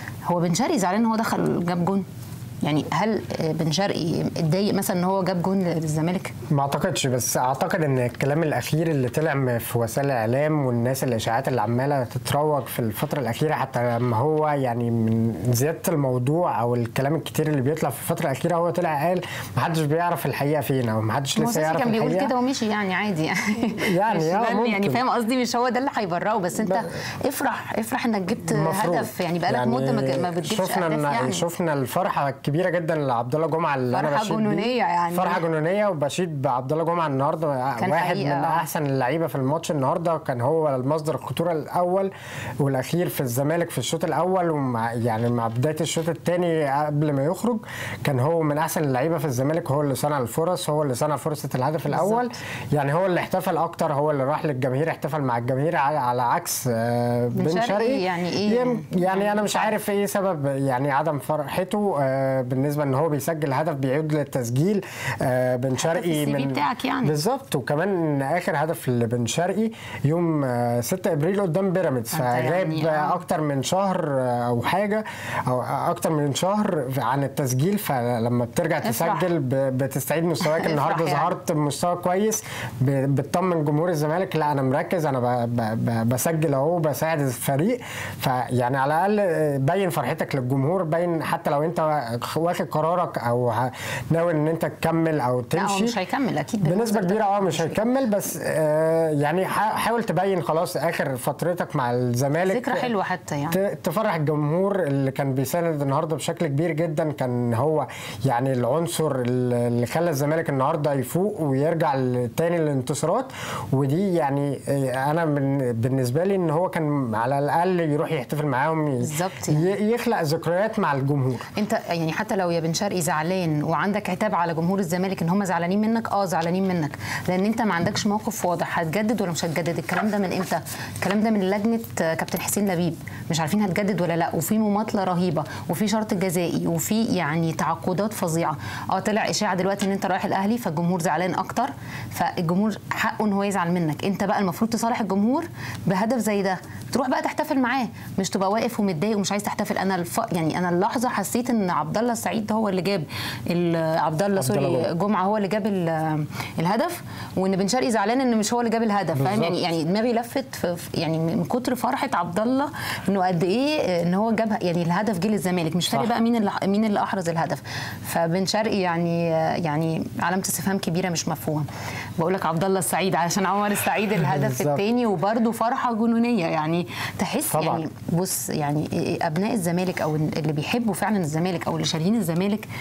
هو بن شرقي زعلان إن هو دخل جاب جون؟ يعني هل بن شرقي اتضايق مثلا إن هو جاب جون للزمالك؟ ما أعتقدش بس أعتقد إن الكلام الأخير اللي طلع في وسائل الإعلام والناس الإشاعات اللي عمالة تتروج في الفترة الأخيرة حتى لما هو يعني من زيادة الموضوع أو الكلام الكتير اللي بيطلع في الفترة الأخيرة هو طلع قال ما حدش بيعرف الحقيقة فين أو حدش لسه يعرف كان بيقول كده ومشي يعني عادي. يعني يعني آه، يعني. فاهم قصدي؟ مش هو ده اللي هيبرئه بس أنت ب- افرح افرح إنك جبت المفروض. هدف يعني بقالك مدة ما ما بتجيبش شفنا أهداف يعني. شفنا الفرحة الكبيره جدا لعبد الله جمعة اللي أنا بشيد بيه. جنونية يعني. فرحة جنونية وبشيد بعبد الله جمعة النهارده. كان واحد حقيقة، من. أحسن اللعيبة في الماتش النهارده. كان هو المصدر الخطورة الأول والأخير في الزمالك في الشوط الأول ومع يعني مع بداية الشوط الثاني قبل ما يخرج. كان هو من أحسن اللعيبة في الزمالك. هو اللي صنع الفرص. هو اللي صنع فرصة الهدف الأول. يعني هو اللي احتفل أكتر. هو اللي راح للجماهير. احتفل مع الجماهير على عكس آه، بن شرقي يعني؟ يم- يعني أنا مش عارف إيه سبب يعني عدم فرحته. آه، بالنسبة إن هو بيسجل هدف بيعود للتسجيل آه، بن شرقي في بتاعك يعني. بالظبط وكمان آخر هدف لبن شرقي يوم آه، 6 إبريل قدام بيراميدز أنت فغاب يعني، آه. أكتر من شهر آه، أو حاجة أو أكتر من شهر عن التسجيل فلما بترجع افرح. تسجل بتستعيد مستواك النهارده يعني. ظهرت بمستوى كويس ب- بتطمن جمهور الزمالك لا أنا مركز أنا بسجل أهو بساعد الفريق فيعني على الأقل آه، بين فرحتك للجمهور بين حتى لو أنت واخد قرارك أو ناوي إن أنت تكمل أو لا هو تمشي؟ مش هيكمل أكيد بنسبة. كبيرة آه مش هيكمل بس آه يعني حا- حاول تبين خلاص آخر فترتك مع الزمالك. ذكرى حلوة حتى يعني. تفرح الجمهور اللي كان بيساند النهارده بشكل كبير جدا كان هو يعني العنصر اللي خلى الزمالك النهارده يفوق ويرجع تاني للانتصارات ودي يعني آه، أنا من بالنسبة لي إن هو كان على الأقل يروح يحتفل معاهم بالظبط ي- يخلق ذكريات مع الجمهور. أنت يعني حتى لو يا بن شرقي زعلان وعندك عتاب على جمهور الزمالك إن هم زعلانين منك آه زعلانين منك. لأن أنت ما عندكش موقف واضح هتجدد ولا مش هتجدد؟ الكلام ده من إمتى؟ الكلام ده من لجنة آه، كابتن حسين لبيب. مش عارفين هتجدد ولا لأ. وفي مماطلة رهيبة وفي شرط جزائي وفي يعني تعاقدات فظيعة. آه طلع إشاعة دلوقتي إن أنت رايح الأهلي فالجمهور زعلان أكتر. فالجمهور حقه إن هو يزعل منك. أنت بقى المفروض تصالح الجمهور بهدف زي ده. تروح بقى تحتفل معاه. مش تبقى واقف ومتضايق ومش عايز تحتفل. أنا الف... يعني أنا اللحظة حسيت إن عبد الله السعيد هو اللي جاب عبد الله سوري. جمعة هو اللي جاب ال- الهدف وإن بن شرقي زعلان إن مش هو اللي جاب الهدف فاهم. يعني يعني دماغي لفت يعني من كتر فرحة عبد الله إنه قد إيه إن هو جاب يعني الهدف جه للزمالك مش فارق. بقى مين اللي مين اللي أحرز الهدف فبن شرقي يعني يعني علامة استفهام كبيرة مش مفهومة بقول لك عبد الله السعيد عشان عمر السعيد الهدف. الثاني وبرده فرحة جنونية يعني تحس طبعاً. يعني بص يعني أبناء الزمالك أو اللي بيحبوا فعلا الزمالك أو اللي شاريين الزمالك